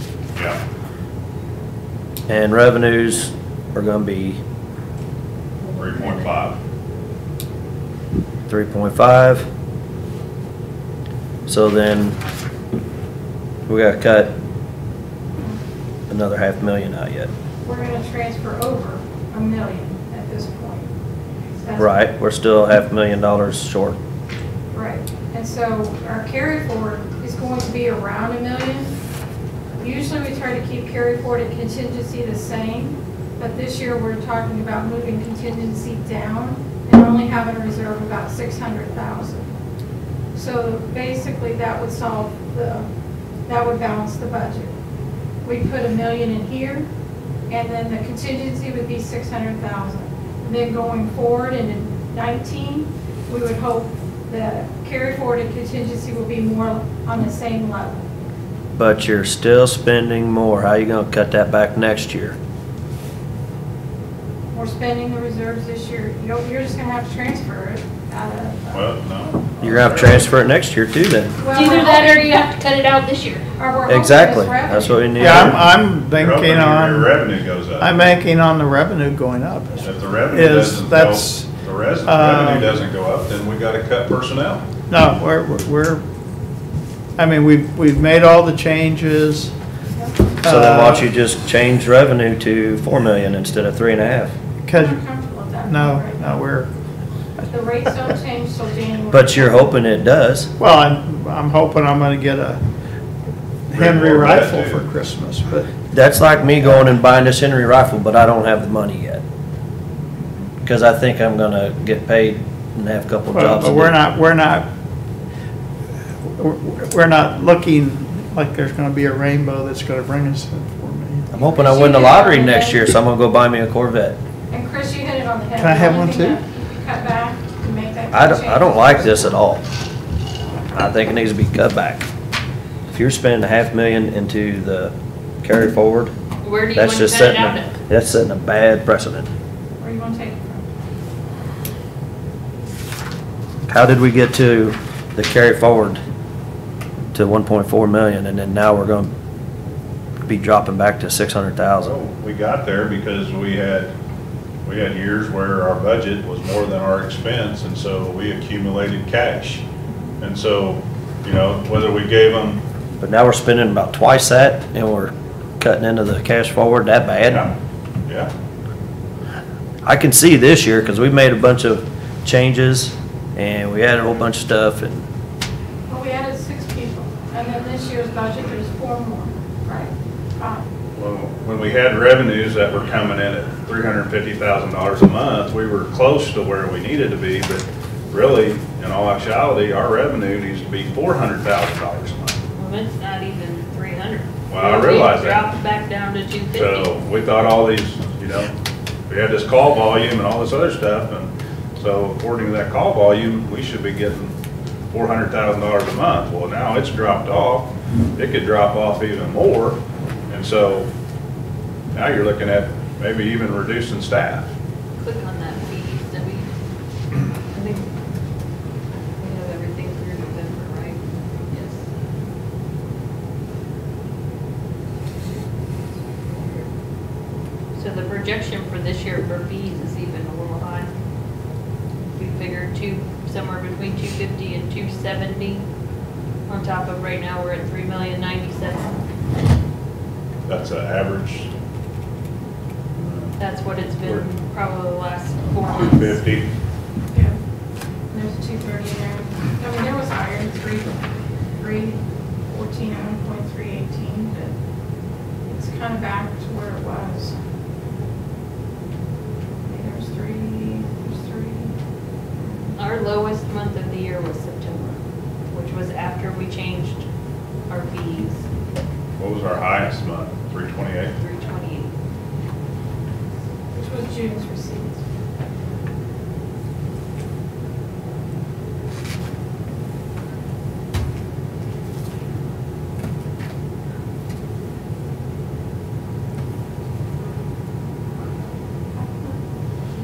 Yeah. And revenues are gonna be Three point five. three point five. So then, we gotta cut another half million out yet. We're gonna transfer over a million at this point. That's- Right, we're still half million dollars short. Right, and so our carry forward is going to be around a million. Usually we try to keep carry forward and contingency the same, but this year we're talking about moving contingency down and only having a reserve about six hundred thousand. So basically, that would solve the, that would balance the budget. We'd put a million in here, and then the contingency would be six hundred thousand. Then going forward in nineteen, we would hope the carry forward and contingency will be more on the same level. But you're still spending more. How you gonna cut that back next year? We're spending the reserves this year, you know, you're just gonna have to transfer it out of. uh, Well, no. You're gonna have to transfer it next year too then. Well, Either we're that or hoping- you have to cut it out this year. or we're hoping it's Exactly, that's what we revenue. need. Yeah, I'm, I'm You're hoping banking Your on, revenue goes up. I'm banking on the revenue going up. If the revenue is- doesn't go, that's, the res, uh, revenue doesn't go up, then we gotta cut personnel. No, we're, we're, I mean, we've, we've made all the changes. So then uh, why don't you just change revenue to four million instead of three and a half? Cause, We're not comfortable with that. no, right no, now. we're, The rates don't change till January. But you're hoping it does. well, I'm, I'm hoping I'm gonna get a Henry Revolver, that rifle for dude. Christmas, but, That's like me going and buying this Henry rifle, but I don't have the money yet. Because I think I'm gonna get paid and have a couple jobs. but we're not, we're not, we're we're not looking like there's gonna be a rainbow that's gonna bring us in for me. I'm hoping I win the lottery next year, so I'm gonna go buy me a Corvette. And Chris, you hit it on the head. Can I have one The only thing too? that you could Cut back to make that. I don't, I don't change. like this at all. I think it needs to be cut back. If you're spending a half million into the carry forward, Where do you want that's to just cut it setting, out a- at? that's setting a bad precedent. Where you wanna take it from? How did we get to the carry forward to one point four million, and then now we're gonna be dropping back to six hundred thousand? So we got there because we had, we had years where our budget was more than our expense, and so we accumulated cash. And so, you know, whether we gave them, But now we're spending about twice that, and we're cutting into the cash forward that yeah, bad? yeah. I can see this year, because we made a bunch of changes, and we added a whole bunch of stuff, and Well, we added six people, and then this year's budget, there's four more, right? Five. Well, when we had revenues that were coming in at three hundred and fifty thousand dollars a month, we were close to where we needed to be, but really, in all actuality, our revenue needs to be four hundred thousand dollars a month. Well, it's not even three hundred. Well, I realize that. Dropped back down to two fifty. So we thought all these, you know, we had this call volume and all this other stuff, and so according to that call volume, we should be getting four hundred thousand dollars a month. Well, now it's dropped off, it could drop off even more, and so now you're looking at maybe even reducing staff. Click on that feed that we, I think, we have everything through November, right? Yes. So the projection for this year for fees is even a little high. We figured two, somewhere between two fifty and two seventy. On top of right now, we're at three million ninety-seven. That's an average That's what it's been We're- probably the last four months. 250. Yeah. And There's two thirty there. I mean, there was higher, three, three fourteen, one point three eighteen, but it's kind of back to where it was. I think There's three, there's three. Our lowest month of the year was September, which was after we changed our fees, What was our highest month? 328? 328. Which was June's receipts.